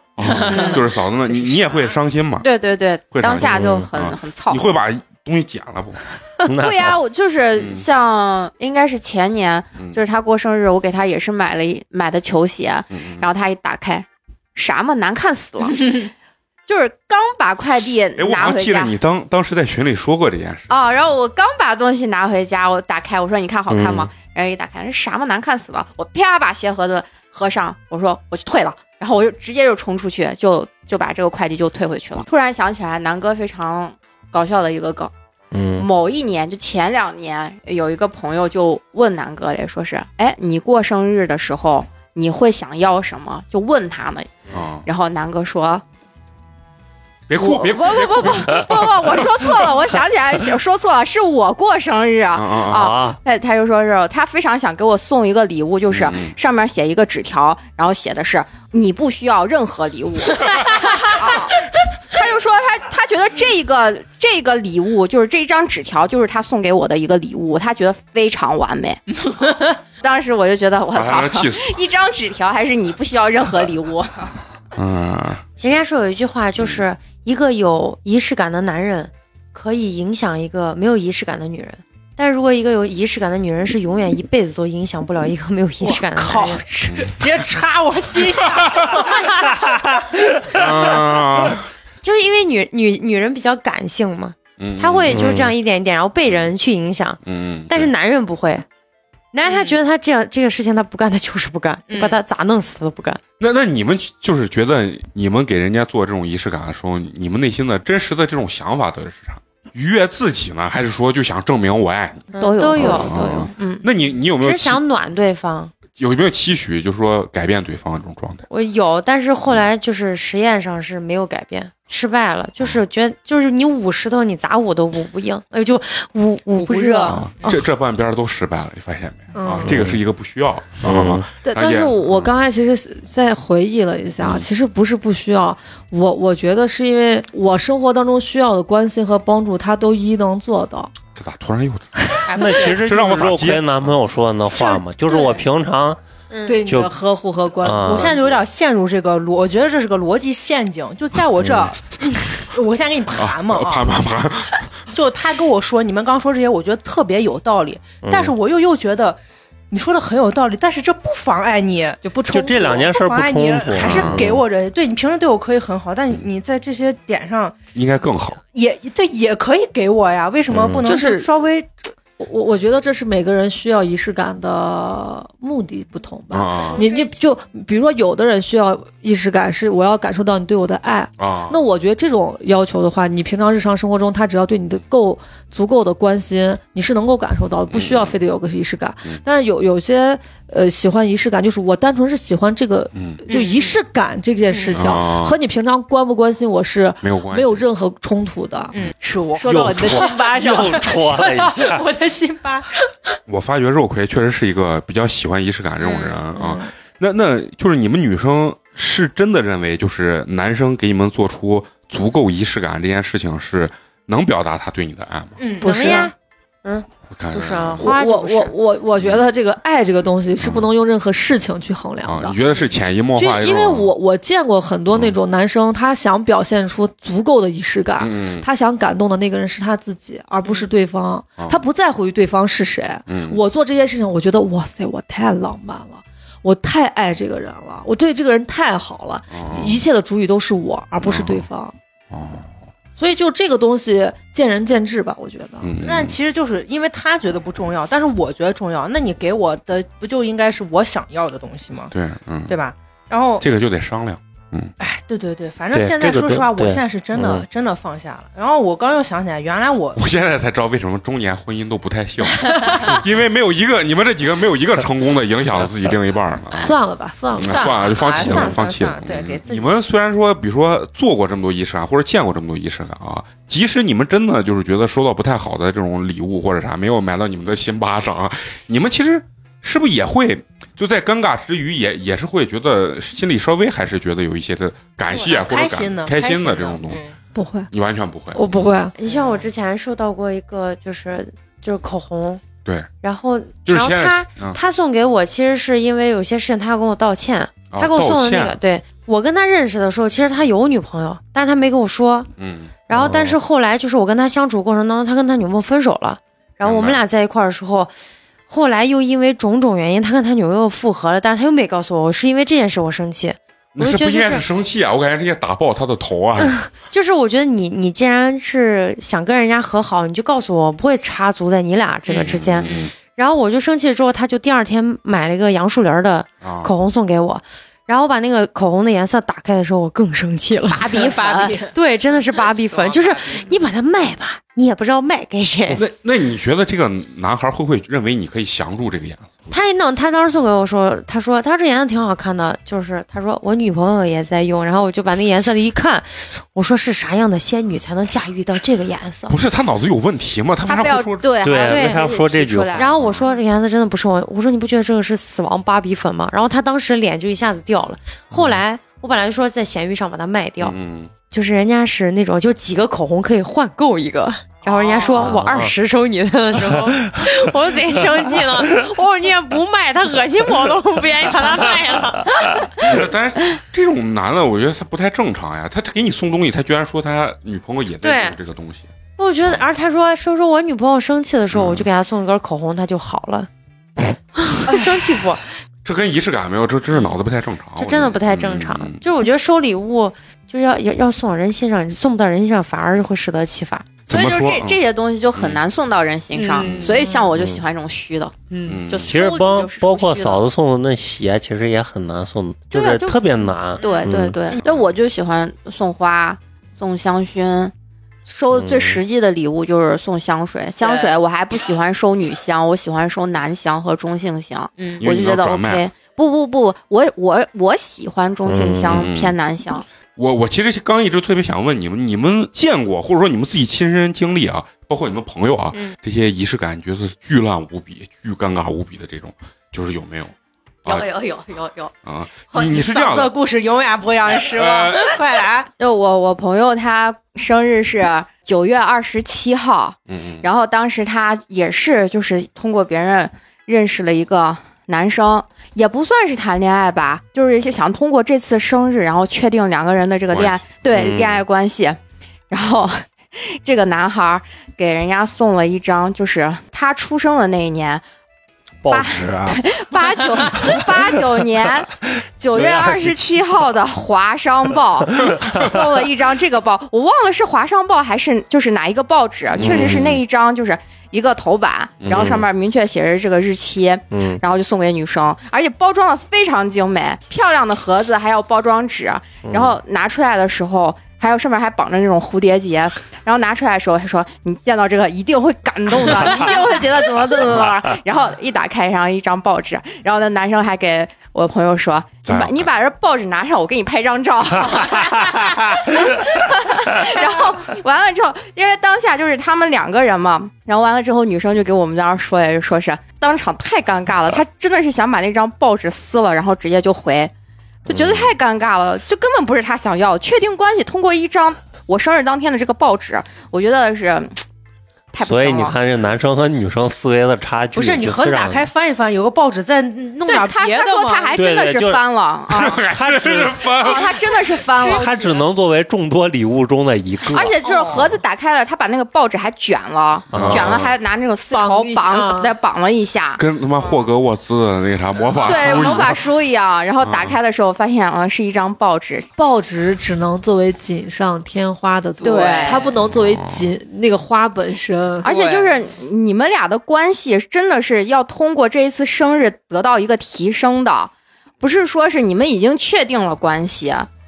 啊，就是嫂子呢，你你也会伤心嘛，对对对会，当啥下意就思很、啊很燥你。会把东西剪了不？嗯那对 呀、我就是嗯像应该是前年，嗯就是他过生日，我给他也是买了一买的球鞋，嗯然后他一打开，啥嘛，难看死了，就是刚把快递哎，我拿好像回记得家你当当时在群里说过这件事。哦，然后我刚把东西拿回家，我打开，我说你看好看嗯吗？然后一打开，这啥嘛，难看死了，我啪把鞋盒子合上，我说我去退了，然后我就直接就冲出去，就就把这个快递就退回去了。突然想起来，南哥非常搞笑的一个梗。嗯某一年，就前两年，有一个朋友就问南哥嘞，说是，哎，你过生日的时候你会想要什么？就问他呢。啊，然后南哥说，别我哭，别哭不不不不不不，我说错了，我想起来说错了，是我过生日。啊啊啊！啊，他他就说是他非常想给我送一个礼物，就是嗯上面写一个纸条，然后写的是你不需要任何 礼物。啊他就说他他觉得这个这个礼物就是这张纸条就是他送给我的一个礼物，他觉得非常完 美。当时我就觉得我把他操能， 气死。一张纸条还是你不需要任何礼物。嗯，人家说有一句话，就是一个有仪式感的男人可以影响一个没有仪式感的女人，但如果一个有仪式感的女人是永远一辈子都影响不了一个没有仪式感的男靠人。，直直接插我心上。啊，就是因为女女女人比较感性嘛，嗯她会就是这样一点一点，然后被人去影响，嗯，嗯但是男人不会，男人他觉得他这样、这个事情他不干，他就是不干，嗯把他咋弄死他都不干。那那你们就是觉得你们给人家做这种仪式感的时候，你们内心的真实的这种想法到底是啥？愉悦自己呢，还是说就想证明我爱你？嗯都有都有有，都有，嗯，那你你有没只有是期想暖对方。有没有期许，就是说改变对方的这种状态？我有，但是后来就是实验上是没有改变，失败了。就是觉得，就是你捂石头，你咋捂都捂不硬，哎，就捂捂不不热。热啊，这这半边都失败了，你发现没？啊嗯，这个是一个不需要嗯啊，但啊但也是我我嗯刚才其实在回忆了一下，嗯其实不是不需要，我我觉得是因为我生活当中需要的关心和帮助，他都一一能做到。这咋突然又那其实这让我就是咋接跟男朋友说的那话嘛，就是我平常嗯对你就的呵护和关啊顾我现在就有点陷入这个逻，我觉得这是个逻辑陷阱。就在我这，嗯 我现在给你盘嘛啊，啪啪啪？就他跟我说你们刚说这些，我觉得特别有道理，嗯但是我又又觉得你说的很有道理，但是这不妨碍你，就不冲就突。这两件事不儿不妨碍你冲突，啊还是给我这些。对你平时对我可以很好，但你在这些点上应该更好。也对也可以给我呀，为什嗯么不能就是稍微我我我觉得这是每个人需要仪式感的目的不同吧。啊你你就比如说，有的人需要仪式感，是我要感受到你对我的爱，啊！那我觉得这种要求的话，你平常日常生活中，他只要对你的够足够的关心，你是能够感受到的，不需要非得有个仪式感。嗯但是有有些呃喜欢仪式感，就是我单纯是喜欢这个，嗯就仪式感这件事情、啊和你平常关不关心我是没有关系，嗯没有任何冲突的。是我说到了你的心 巴上，又戳了一下，我的心吧？我发觉肉葵确实是一个比较喜欢仪式感这种人嗯啊。那那就是你们女生是真的认为，就是男生给你们做出足够仪式感这件事情是能表达他对你的爱吗？嗯，不是能呀，我看不是啊我我花就我不是我我我觉得这个爱这个东西嗯是不能用任何事情去衡量啊，的你。觉得是潜移默就化一种？因为我我见过很多那种男生，他想表现出足够的仪式感，嗯他想感动的那个人是他自己，而不是对方嗯哦。他不在乎于对方是谁。嗯，我做这件事情，我觉得哇塞，我太浪漫了，我太爱这个人了，我对这个人太好了，哦一切的主语都是我，而不是对方。哦所以就这个东西见仁见智吧，我觉得。嗯，那其实就是因为他觉得不重要，但是我觉得重要。那你给我的不就应该是我想要的东西吗？对嗯，对吧？然后，这个就得商量。哎，对对对，反正对现在这个说实话，对我现在是真的嗯真的放下了。然后我刚又想起来，原来我我现在才知道为什么中年婚姻都不太幸 福，因为没有一个你们这几个没有一个成功的影响了自己另一半儿的啊。 算了吧，算了嗯吧。算了，就放弃算了，了放弃算了对给自己你们虽然说，比如说做过这么多仪式感，或者见过这么多仪式感啊，即使你们真的就是觉得收到不太好的这种礼物或者啥，没有买到你们的心巴掌啊，你们其实是不是也会就在尴尬之余也，也是会觉得心里稍微还是觉得有一些的感谢或者开感心的开心的这种东西，嗯不会，你完全不会。我不会。啊你像我之前收到过一个，就是就是口红，对，然后就是然后现在他嗯他送给我，其实是因为有些事情他要跟我道歉，啊他给我送的那道个，歉对我跟他认识的时候，其实他有女朋友，但是他没跟我说。嗯，然后，哦但是后来就是我跟他相处过程当中，他跟他女朋友分手了。然后我们明白俩在一块儿的时候，后来又因为种种原因，他跟他女朋友复合了，但是他又没告诉我，我是因为这件事我生气。那我是就不觉得应该就是是嗯生气啊，我感觉是应该打爆他的头啊。就是我觉得你你既然是想跟人家和好，你就告诉我，我不会插足在你俩这个之间。嗯然后我就生气了之后，他就第二天买了一个杨树林儿的啊，口红送给我，然后我把那个口红的颜色打开的时候，我更生气了。芭比芭比， 对，真的是芭 比粉，就是你把它卖吧，你也不知道卖给谁。那那你觉得这个男孩会不会认为你可以降住这个颜色？他一弄，他当时送给我说，他说他说这颜色挺好看的，就是他说我女朋友也在用，然后我就把那颜色一看，我说是啥样的仙女才能驾驭到这个颜色？不是他脑子有问题吗？他为他啥非会要说对对还要为啥自己说这提句出话来然后我说这颜色真的不是我，我说你不觉得这个是死亡芭比粉吗？然后他当时脸就一下子掉了。后来我本来说在闲鱼上把它卖掉，嗯，就是人家是那种就几个口红可以换购一个。然后人家说哦我二十收你的时候，我贼生气呢。我说你也不卖，他恶心我，我都不愿意把它卖了。嗯但是这种男的，我觉得他不太正常呀。他他给你送东西，他居然说他女朋友也在用对这个东西，我觉得，而他说说说我女朋友生气的时候，嗯我就给她送一根口红，她就好了。生气不？这跟仪式感没有，这真是脑子不太正常。 这真的不太正常。嗯就是我觉得收礼物就是要要要送到人心上，你送不到人心上反而会适得其反。怎所以么就说啊嗯这这些东西就很难送到人心上，嗯所以像我就喜欢这种虚的，嗯，嗯就其实收集包就是包括虚的嫂子送的那鞋，其实也很难送，就对啊是就特别难。对嗯对对，那、我就喜欢送花、送香薰。收的最嗯实际的礼物就是送香水，香水我还不喜欢收女香，我喜欢收男香和中性香，嗯因我为就你觉要得找卖 OK。不不不，我我我喜欢中性香嗯嗯嗯偏男香，我我其实刚一直特别想问你们，你们见过或者说你们自己亲身经历啊，包括你们朋友啊，嗯这些仪式感觉得巨烂无比、巨尴尬无比的这种，就是有没有啊有有有有啊？哦你你是这样嫂子的呃嗯的故事永远不会让人失望，快来！啊就我我朋友他生日是九月二十七号，嗯嗯然后当时他也是就是通过别人认识了一个男生，也不算是谈恋爱吧，就是想通过这次生日，然后确定两个人的这个恋爱对嗯恋爱关系，然后。这个男孩儿给人家送了一张，就是他出生的那一年，报八纸啊，八 九八九 年九月二十七号的《华商 报》送了一张这个报，我忘了是《华商报》还是就是哪一个报纸，啊确实是那一张，就是一个头版，然后上面明确写着这个日期，嗯，然后就送给女生，而且包装的非常精美，漂亮的盒子还有包装纸，然后拿出来的时候。还有上面还绑着那种蝴蝶结，然后拿出来的时候，他说：“你见到这个一定会感动的，你一定会觉得怎么怎么怎么。”然后一打开上一张报纸，然后那男生还给我朋友说：“你把对你把这报纸拿上，我给你拍张照。” 然后完了之后，因为当下就是他们两个人嘛，然后完了之后，女生就给我们当时说，也就说是当场太尴尬了，她真的是想把那张报纸撕了，然后直接就回，就觉得太尴尬了，就根本不是她想要的。确定关系通过一张我生日当天的这个报纸，我觉得是太不所以行你了。看这男生和女生思维的差距，不是你盒子打开，翻一翻，有个报纸再弄对点她，别她的说嘛。她还真的对是对就是翻了啊，他只啊，她真的是翻 了，他只能作为众多礼物中的一个，而且就是盒子打开了，她把那个报纸还卷了，啊卷了还拿那种丝绑绸一下绑再绑了一下， 跟他妈霍格沃兹的那啥魔法对书一魔样法书一样。然后打啊嗯开的时候发现啊，是一张报纸，报纸只能作为锦上添花的作用，对它不能作哦为锦那个花 本身。而且就是你们俩的关系真的是要通过这一次生日得到一个提升的，不是说是你们已经确定了关系，